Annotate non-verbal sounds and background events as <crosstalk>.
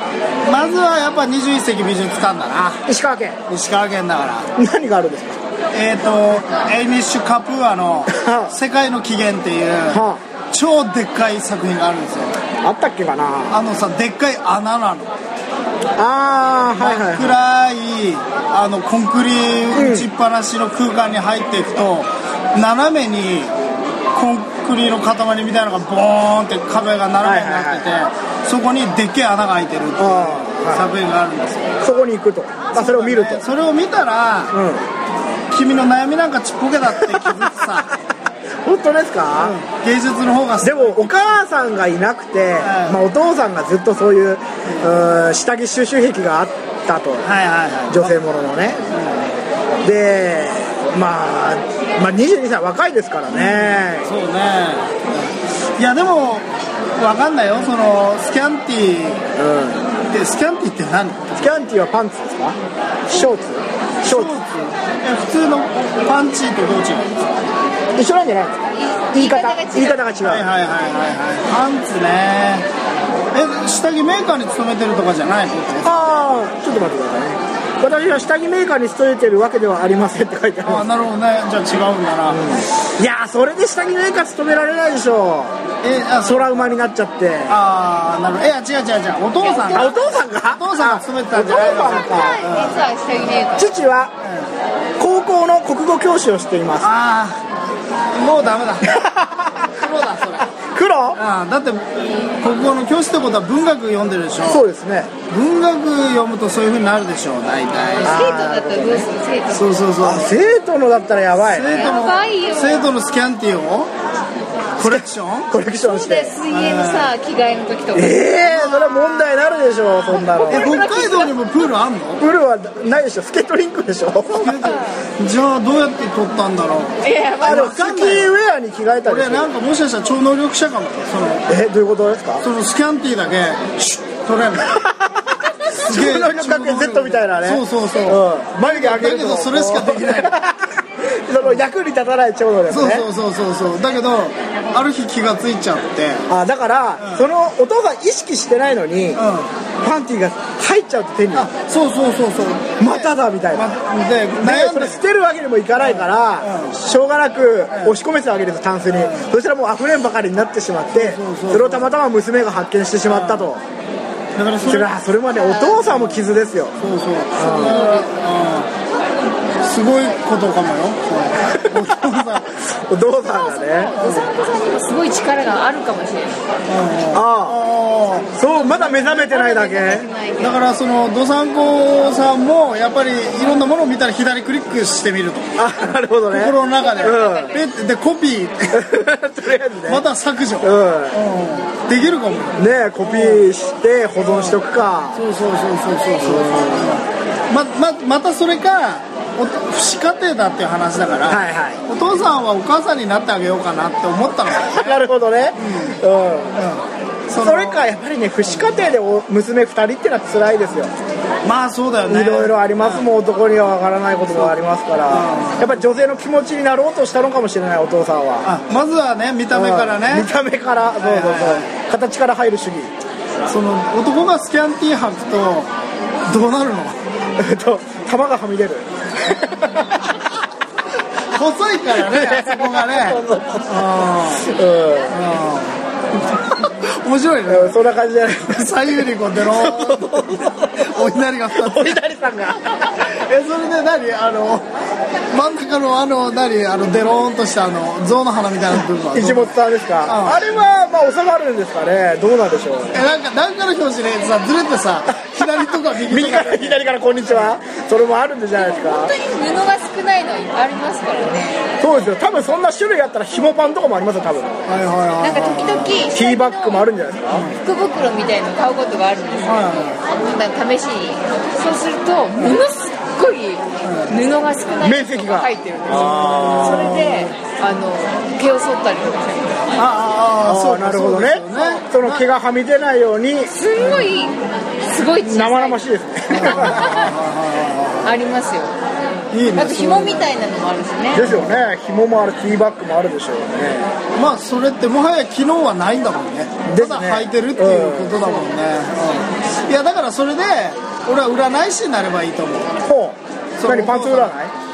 まずはやっぱ21世紀美術館だな石川県石川県だから何があるんですかえっ、とエイミッシュ・カプーアの「世界の起源」っていうは超でっかい作品があるんですよあったっけかなあのさでっかい穴なのああはいはいはい暗いあのコンクリ打ちっぱなしの空間に入っていくと斜めにコンクリの塊みたいなのがボーンって壁が斜めになってて、そこにでっけえ穴が開いてるっていう作品があるんですよ、そこに行くとあそれを見ると、ねそれを見たら、うん君の悩みなんかちっぽけだって気づくさ本当ですか、芸術の方がでもお母さんがいなくて、はいまあ、お父さんがずっとそういう、うん下着収集癖があったとはいはいはい女性もののね、でまあ、まあ22歳若いですからね、そうねいやでもわかんないよそのスキャンティうん、ーってスキャンティーって何スキャンティはパンツですかショーツショーツえ普通のパンチーとどう違うんですか一緒なんじゃないですか言い方言い方が違う、はいはいはいはいはいパンツねえ下着メーカーに勤めてるとかじゃないのああちょっと待ってくださいね私は下着メーカーに勤めてるわけではありませんって書いてありあまなるほどねじゃあ違うんだな、すいやーそれで下着メーカー勤められないでしょえあそ空馬になっちゃってあーなるほどいや違う違う違うお父さんあがお父さんがお父さんが勤めてたんじゃないのお父さんか実は下着ねえか父は高校の国語教師をしていますああもうダメだ黒だそれ黒ろあだって国語の教師ってことは文学読んでるでしょそうですね文学読むとそういうふうになるでしょう大体生徒だったらどうする生徒そうそうそう生徒のだったらやばい生徒やばいよの生徒のスキャンティーをコレクションコレクションしそうだよて水泳のさ着替えの時とかええそれは問題なるでしょうそんなのえ北海道にもプールあんのプールはないでしょスケートリンクでしょじゃあどうやって撮ったんだろういやまああでもスキーウェアに着替えたり俺するなんかもしかしたら超能力者かもそのえどういうことですかそのスキャンティーだけシュッ取れ <laughs> るのすげえ超能力学園 Z みたいなねそうそうそう、うん眉毛上げるだけどそれしかできない <laughs> その役に立たない超能力そうねそうそうそうそうだけどある日気がついちゃってあだから、そのお父さん意識してないのに、パンティが入っちゃうと手にあそうそうそうそうまただみたいな、までで悩んそでれ捨てるわけにもいかないから、しょうがなく押し込めてたわけですタンスに、そしたらもう溢れんばかりになってしまって、そうそうそれをたまたま娘が発見してしまったと、だからそそれれはそれまでお父さんも傷ですよそうそう。だからうんすごいことかもよ。そうお父さんお父さんがねお散歩さんにもすごい力があるかもしれないあああそうまだ目覚めてないだけないーだからそのドサンコさんもやっぱりいろんなものを見たら左クリックしてみるとあなるほどね心の中で、うんペッてでコピー <laughs> とりあえずね、また削除、うんできるかもうんねえコピーして保存しとくか、そうそうそうそうそうそうまままたそれかお父子家庭だっていう話だから、はいはお父さんはお母さんになってあげようかなって思ったのいなるほどねうん、そのそれかやっぱりね不死家庭でお娘2人ってのは辛いですよまあそうだよねいろいろありますもん男にはわからないこともありますからやっぱり女性の気持ちになろうとしたのかもしれないお父さんはあまずはね見た目からうんね見た目からそうそうそう、形から入る主義その男がスキャンティー履くとどうなるの <laughs> えっと玉がはみ出る細いからねあそこがね面白いねうんそんな感じじゃない <laughs> 左右にこうデローンお稲荷が2つお稲荷さん <laughs> がえそれで何あの真ん中のあの何あのデローンとしたあの象の鼻みたいな部分はどう石本さんですか、うんあれはまあ収まるんですかねどうなんでしょうえなんかなんかの表紙ねさずれてさ左とか右右とかから左からこんにちはそれもあるんじゃないですか本当に布が少ないのありますからねそうですよ多分そんな種類あったら紐パンとかもありますよ多分はいはいはいなんか時々ティーバッグもあるんじゃないですか福袋みたいの買うことがあるんですけど、はいなんか試しにそうするとものすっごい布が少ない面積が入ってるんですよそれであの毛を剃ったりとかあああああそうあかなるほどねそうですよねその毛がはみ出ないようにすんごいすごい小さい生々しいですね <laughs> ありますよ <laughs> いいねあと紐みたいなのもあるんですよねですよね紐もあるティーバッグもあるでしょうねまあそれってもはや昨日はないんだもんねですねただ履いてるっていうことだもんね、うんいやだからそれで俺は占い師になればいいと思うほうそう何パンツ占い